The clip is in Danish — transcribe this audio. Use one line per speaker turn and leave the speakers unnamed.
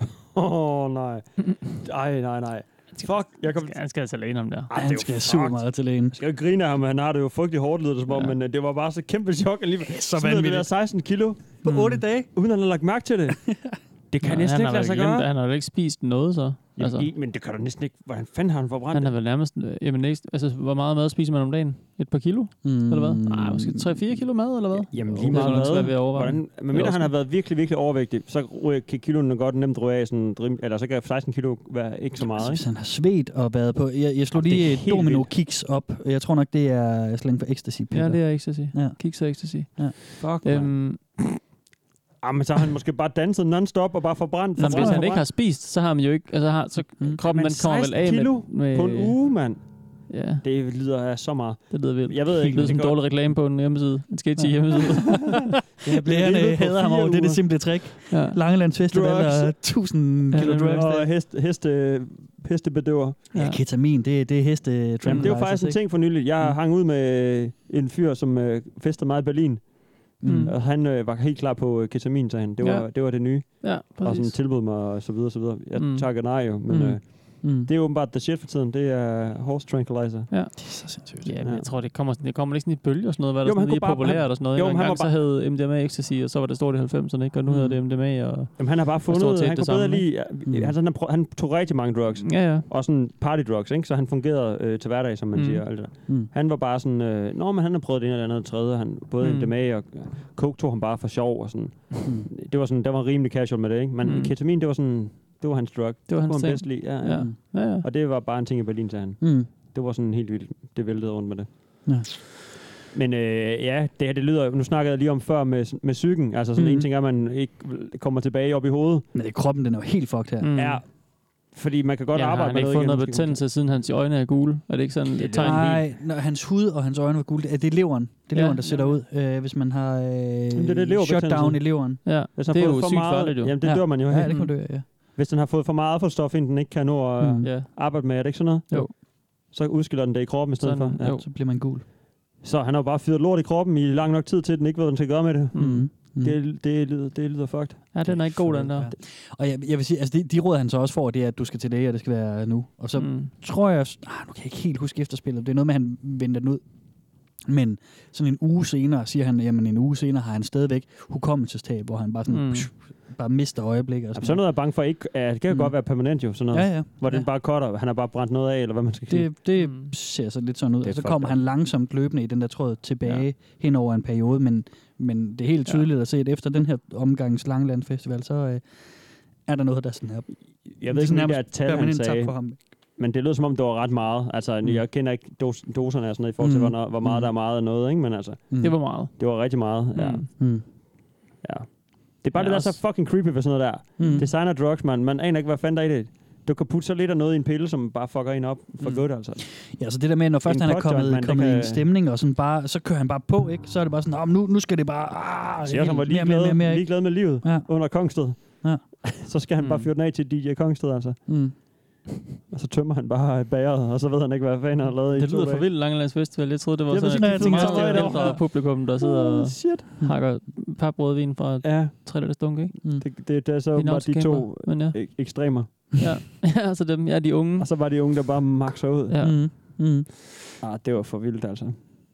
Åh, oh, nej. Ej, nej, nej. Fuck, jeg kom...
Han skal altså læne om der.
Ej, det er
Han
jo
skal
fucked.
super meget til lægen.
Jeg griner ham, han har det jo frygtelig hårdt, lyder det som om, men øh, det var bare så kæmpe chok alligevel.
så
Smider det
vanvittigt.
der 16 kilo på 8 dage, uden han har lagt mærke til det. Det kan ja, næsten
Mm.
ikke
han, har
lade sig
vel glemt-
gøre.
han har jo ikke spist noget, så.
Jamen,
Altså,
i- men det kan du næsten ikke. Hvordan fanden har han forbrændt
han
det?
har vel nærmest... øh, Jamen, ikke, altså, hvor meget mad spiser man om dagen? Et par kilo? Mm. Eller hvad? Nej, måske 3-4 kilo mad, eller hvad?
Jamen
Jo,
lige
det er
meget
nok
hvad.
svært ved at overveje.
Hvordan, men
Eller
mindre han
også-
har været virkelig, virkelig overvægtig, så ryger- kan kiloen godt nemt ryge af sådan, rim- eller så kan 16 kilo være ikke så meget,
Hvis
ikke?
han har svedt og været på... Jeg, jeg slog
Det er
lige et
helt
domino
vildt.
kiks op. Jeg tror nok, det er slang for ecstasy, Peter.
Ja, det er ecstasy.
Ja.
Ja. Kiks og ecstasy.
Fuck, øhm,
Øhm,
ah, men så har han måske bare danset non-stop og bare forbrændt.
Nå, men
forbrændt,
hvis han ikke har
forbrændt.
spist, så har man jo ikke... Altså, har, så
Mm.
kroppen,
Men
den kommer vel
16
af
kilo
med... med
På en uge, mand.
Ja,
Det lyder af så meget.
det lyder vildt.
Jeg ved ikke,
Det lyder
det
som en
kan godt-
dårlig reklame på en hjemmeside. En sketchy
Ja.
hjemmeside.
Det
Lægerne hader ham over det, det simple trick.
ja.
Langelands Festival
Drugs.
og 1000
Ja,
kilo
det er
drugs.
Og hest, heste, hestebedøver.
Ja, ketamin, det, det er heste
Jamen, det var faktisk en ting for nylig. Jeg
Mm.
hang ud med en fyr, som øh, fester meget i Berlin,
Mm.
og han øh, var helt klar på øh, ketamin, sagde han. Det var,
Ja.
det var det nye,
Ja,
og sådan
præcis.
tilbød mig, og så videre, så videre. Jeg
Mm.
mm. takker nej jo, men
Mm.
mm. øh,
Mm.
det er åbenbart the shit for tiden. Det er horse tranquilizer.
Det er så sindssygt.
Ja, men
Ja.
jeg tror, det kommer, sådan- det kommer lidt sådan i bølger og sådan noget, hvad der
Jo, men
sådan
han
lige
kunne bare-
populært og sådan noget.
jo,
Jo,
men
en
han
gang
var
så hed MDMA ecstasy, og så var det stort i 90'erne, ikke? Og nu
Mm.
hedder det MDMA, og...
Jamen, han har bare
stort
fundet,
set
han
det
kunne bedre
samme, Mm.
lide,
Mm.
mm. altså, han, har prø- han tog rigtig mange drugs,
Ja, ja.
og sådan party drugs, ikke? så han fungerede øh, til hverdag, som man
Mm.
mm. siger. og Alt det der.
Mm.
Han var bare sådan, øh, nå, men han har prøvet det ene eller andet og det tredje, han, både
Mm.
mm. MDMA og coke tog han bare for sjov, og sådan.
Mm.
det var sådan, der var rimelig casual med det, ikke? Men
Mm.
mm. ketamin, det var sådan, det var hans drug.
Det var
Det
hans
kunne han
ting.
bedst lide, ja, ja.
Ja, ja, ja.
Og det var bare en ting i Berlin, sagde han.
Mm.
Det var sådan helt vildt, det væltede rundt med det.
Ja.
Men øh, ja, det her, det lyder, nu snakkede jeg lige om før med, med psyken, altså sådan
Mhm.
mm. en ting er, at man ikke kommer tilbage op i hovedet,
Men det, kroppen, den er jo helt fucked her. Mm.
Mm.
mm. er, fordi man kan godt
ja,
arbejde
har han
med
ikke fået
igen,
noget
måske.
betændelse, siden hans øjne er gule? Er det ikke sådan et tegn?
Nej, når hans hud og hans øjne var gule. Det er leveren, det er
Ja.
leveren der sætter ud, øh, hvis man har øh,
det er det, leverbetændelse.
shutdown i leveren.
Ja,
Hvis han
det er
har
jo
fået for
sygt
meget,
farligt, jo.
Jamen, det
Ja.
dør man jo
Ja,
ja.
det kan man dø af, ja.
Hvis den har fået for meget affaldsstof, inden den ikke kan nå at
Mm.
mm.
ja.
arbejde med, er det ikke sådan noget?
Jo.
Så udskiller den det i kroppen i stedet
Sådan,
for. Ja.
jo.
Så bliver man gul.
Så han har jo bare fyret lort i kroppen i lang nok tid til, at den ikke ved, hvad den skal gøre med det.
Mm.
Mm.
Det, det, lyder, det lyder fucked.
Ja, den er ikke god, den der.
Ja. Og jeg, jeg vil sige, altså de, de råd, han så også får, det er, at du skal til læge, og det skal være nu. Og så mm.
Mm.
tror jeg, ah, nu kan jeg ikke helt huske efterspillet, det er noget med, at han venter den ud. Men sådan en uge senere, siger han, jamen en uge senere har han stadigvæk hukommelsestab, hvor han bare sådan,
Mm.
mm. psh, bare mister øjeblikker. Og
Jamen, sådan noget er jeg bange for ikke. Ja, det kan jo
Mm.
godt være permanent jo, sådan noget.
Ja,
Ja, ja.
ja.
Hvor
ja.
den bare cutter, han har bare brændt noget af, eller hvad man skal sige.
Det, det
Mm.
ser så lidt sådan ud.
Det er
Og så
fucked
kommer
up.
han langsomt løbende i den der tråd tilbage ja. hen over en periode, men, men det er helt tydeligt ja. at se, at efter den her omgangs Langeland Festival, så øh, er der noget, der sådan her
Jeg ved ikke, om det er et tal, han
permanent tab
sagde,
for ham.
men det lød som om, det var ret meget. Altså,
Mm.
mm. jeg kender ikke dos doserne og sådan noget, i forhold til,
Mm.
hvor, hvor meget
Mm.
der er meget af noget, ikke? Men altså,
Mm.
Det var meget.
det var rigtig meget, ja.
Mm.
Mm.
ja. Det er bare
Ja,
det, der er
også-
så fucking creepy ved sådan noget der.
Mm.
Designer drugs, man. Man aner ikke, hvad fanden der er i det. Du kan putte så lidt af noget i en pille, som bare fucker en op for
Mm.
mm. godt, altså.
Ja, så det der med, når først
En
han er
hotdog,
kommet,
mand, det
kommet i en
kan-
stemning, og sådan bare, så kører han bare på, ikke? Så er det bare sådan, "Nå, men nu, nu skal det bare... Ah,
Så jeg som var
mere, mere,
ligeglad,
mere, mere, ikke?
ligeglad med livet
Ja.
under Kongsted.
Ja.
så skal han bare
Mm.
fyre den af til DJ Kongsted, altså.
Mm.
Og så tømmer han bare bæret, og så ved han ikke, hvad fanden han har lavet i
Det
to
lyder for
dage.
vildt Langelands Festival. Jeg troede, det var
Jeg ved
sådan
slet
et
ikke, hvor
meget
meget det var.
ældre publikum, der sidder
Oh,
og
shit.
hakker paprødvin fra
Ja,
tre lille stunk, ikke?
det, det, det er så
er
bare de to
nautikamper, Men ja.
ek- ekstremer.
ja. ja, så dem, ja, de unge.
Og så var de unge, der bare makser ud.
Mm. Ja.
Mm. Mm.
Ah, det var for vildt, altså.